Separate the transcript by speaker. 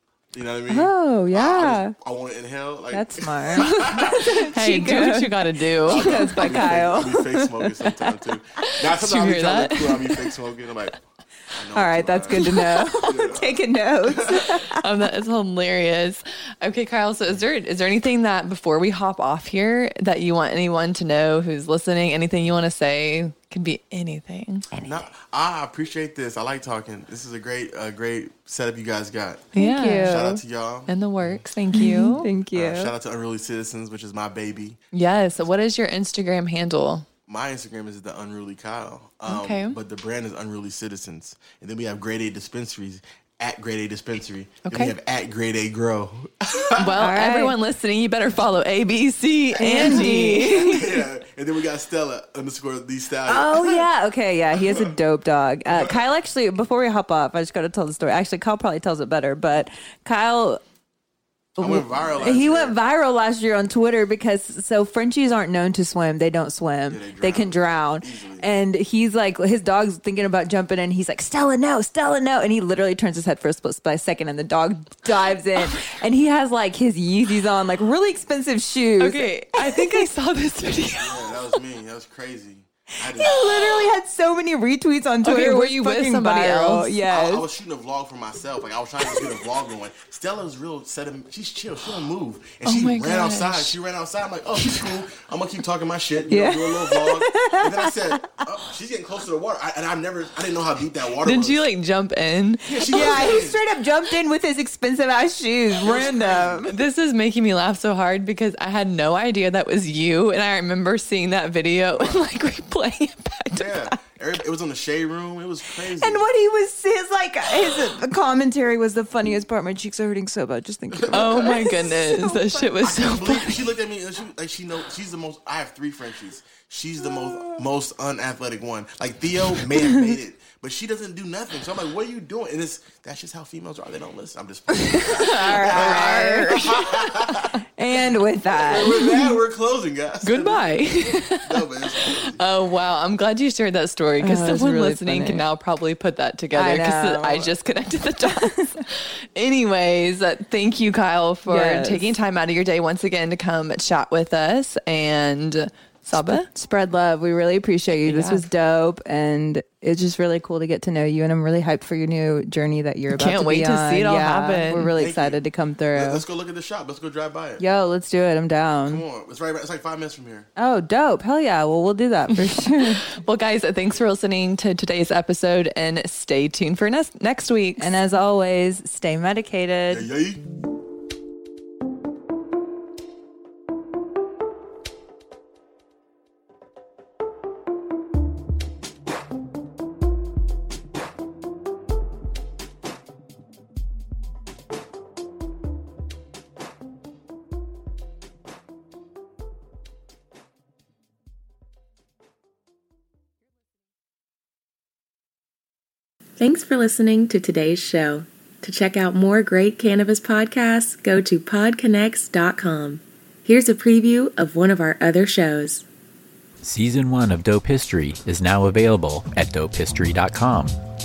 Speaker 1: You know what I mean?
Speaker 2: Oh,
Speaker 1: I- I,
Speaker 2: yeah.
Speaker 1: just- I, want to inhale. Like
Speaker 2: That's smart.
Speaker 3: Hey, do
Speaker 2: Chica.
Speaker 3: what you gotta do.
Speaker 2: That's by
Speaker 1: I'll
Speaker 2: Kyle.
Speaker 1: be fake smoking sometimes too. Now sometimes
Speaker 3: you
Speaker 1: I'll be
Speaker 3: hear
Speaker 1: trying
Speaker 3: that?
Speaker 1: to look cool. I'll be fake smoking. I'm like, I know
Speaker 2: All
Speaker 1: I'm
Speaker 2: right,
Speaker 1: too
Speaker 2: that's
Speaker 1: high.
Speaker 2: good to know. Taking notes.
Speaker 3: um, that is hilarious. Okay, Kyle. So, is there is there anything that before we hop off here that you want anyone to know who's listening? Anything you want to say can be anything.
Speaker 1: No, I appreciate this. I like talking. This is a great, uh, great setup you guys got.
Speaker 3: Yeah.
Speaker 2: you.
Speaker 1: Shout out to y'all.
Speaker 3: In the works. Thank you.
Speaker 2: Thank you.
Speaker 1: Uh, shout out to Unruly Citizens, which is my baby.
Speaker 3: yes. What is your Instagram handle?
Speaker 1: my Instagram is the Unruly Kyle. Um,
Speaker 3: Okay.
Speaker 1: But the brand is Unruly Citizens, and then we have Grade A dispensaries at Grade A Dispensary. Then
Speaker 3: Okay.
Speaker 1: we have at Grade A Grow.
Speaker 3: Well,
Speaker 2: right.
Speaker 3: everyone listening, you better follow ABC Andy.
Speaker 1: yeah. And then we got Stella underscore the style.
Speaker 2: Oh yeah, okay, yeah. He is a dope dog. Uh, Kyle actually, before we hop off, I just got to tell the story. Actually, Kyle probably tells it better, but Kyle
Speaker 1: I went viral. Last
Speaker 2: he
Speaker 1: year.
Speaker 2: went viral last year on Twitter because so Frenchies aren't known to swim. They don't swim.
Speaker 1: they
Speaker 2: they, can drown.
Speaker 1: Easily.
Speaker 2: And he's like, his dog's thinking about jumping in. He's like, Stella, no, Stella, no. And he literally turns his head for a split split second, and the dog dives in. and he has like his Yeezys on, like really expensive shoes.
Speaker 3: okay, I think I saw this video.
Speaker 1: Yeah, that was me. That was crazy. I
Speaker 2: He literally had so many retweets on
Speaker 3: were
Speaker 2: Twitter. It was
Speaker 3: you with
Speaker 2: fucking
Speaker 3: somebody
Speaker 2: viral.
Speaker 3: else?
Speaker 1: I,
Speaker 2: Yes.
Speaker 1: I was shooting a vlog for myself. Like I was trying to get a vlog going. Stella's real sediment. She's chill. She don't move. And
Speaker 3: Oh
Speaker 1: she
Speaker 3: my
Speaker 1: ran
Speaker 3: gosh.
Speaker 1: outside. She ran outside. I'm like, oh, she's cool. I'm gonna keep talking my shit. You
Speaker 2: Yeah.
Speaker 1: know, do a little vlog. And then I said, oh, she's getting close to the water. I, and I never, I didn't know how deep that water
Speaker 3: Did
Speaker 1: was.
Speaker 3: you like jump in?
Speaker 1: Yeah, she
Speaker 2: yeah,
Speaker 1: jumped
Speaker 2: he
Speaker 1: in.
Speaker 2: straight up jumped in with his expensive ass shoes. Random.
Speaker 3: This is making me laugh so hard because I had no idea that was you, and I remember seeing that video and like replaying it back. To
Speaker 1: Yeah. Every- It was on the shade room. It was crazy.
Speaker 2: And what he was his like his commentary was the funniest part. My cheeks are hurting so bad just thinking. About
Speaker 3: Oh my
Speaker 2: So
Speaker 3: goodness, that shit was so.
Speaker 1: She blew- she looked at me and she like she know she's the most. I have three Frenchies. She's the most most unathletic one. Like Theo may have made it, but she doesn't do nothing. So I'm like, what are you doing? And it's that's just how females are. They don't listen. I'm just. With
Speaker 2: and with that,
Speaker 1: that, we're closing, guys.
Speaker 3: Goodbye.
Speaker 1: No, but it's crazy.
Speaker 3: Oh wow! I'm glad you shared that story because
Speaker 2: Oh, it's
Speaker 3: someone
Speaker 2: really
Speaker 3: listening
Speaker 2: funny.
Speaker 3: can now probably put that together
Speaker 2: I
Speaker 3: because
Speaker 2: know.
Speaker 3: I, just connected the dots. Anyways, uh, thank you, Kyle, for
Speaker 2: Yes.
Speaker 3: taking time out of your day once again to come chat with us and uh, Saba.
Speaker 2: spread love. We really appreciate you. This
Speaker 3: Yeah.
Speaker 2: was dope, and it's just really cool to get to know you. And I'm really hyped for your new journey that you're about.
Speaker 3: Can't
Speaker 2: to be
Speaker 3: wait to
Speaker 2: on.
Speaker 3: see it all
Speaker 2: Yeah,
Speaker 3: happen.
Speaker 2: We're really
Speaker 1: Thank
Speaker 2: excited to
Speaker 1: you.
Speaker 2: come through.
Speaker 1: Let- Let's go look at the shop. Let's go drive by it.
Speaker 2: Yo, let's do it. I'm down.
Speaker 1: Come on, it's right. It's like five minutes from here.
Speaker 2: Oh, dope. Hell yeah. Well, we'll do that for sure.
Speaker 3: Well, guys, uh, thanks for listening to today's episode and stay tuned for next next week.
Speaker 2: and as always, stay medicated.
Speaker 1: Yay, yay.
Speaker 4: Thanks for listening to today's show. To check out more great cannabis podcasts, go to podconnects.com. Here's a preview of one of our other shows.
Speaker 5: Season 1 of Dope History is now available at dopehistory.com.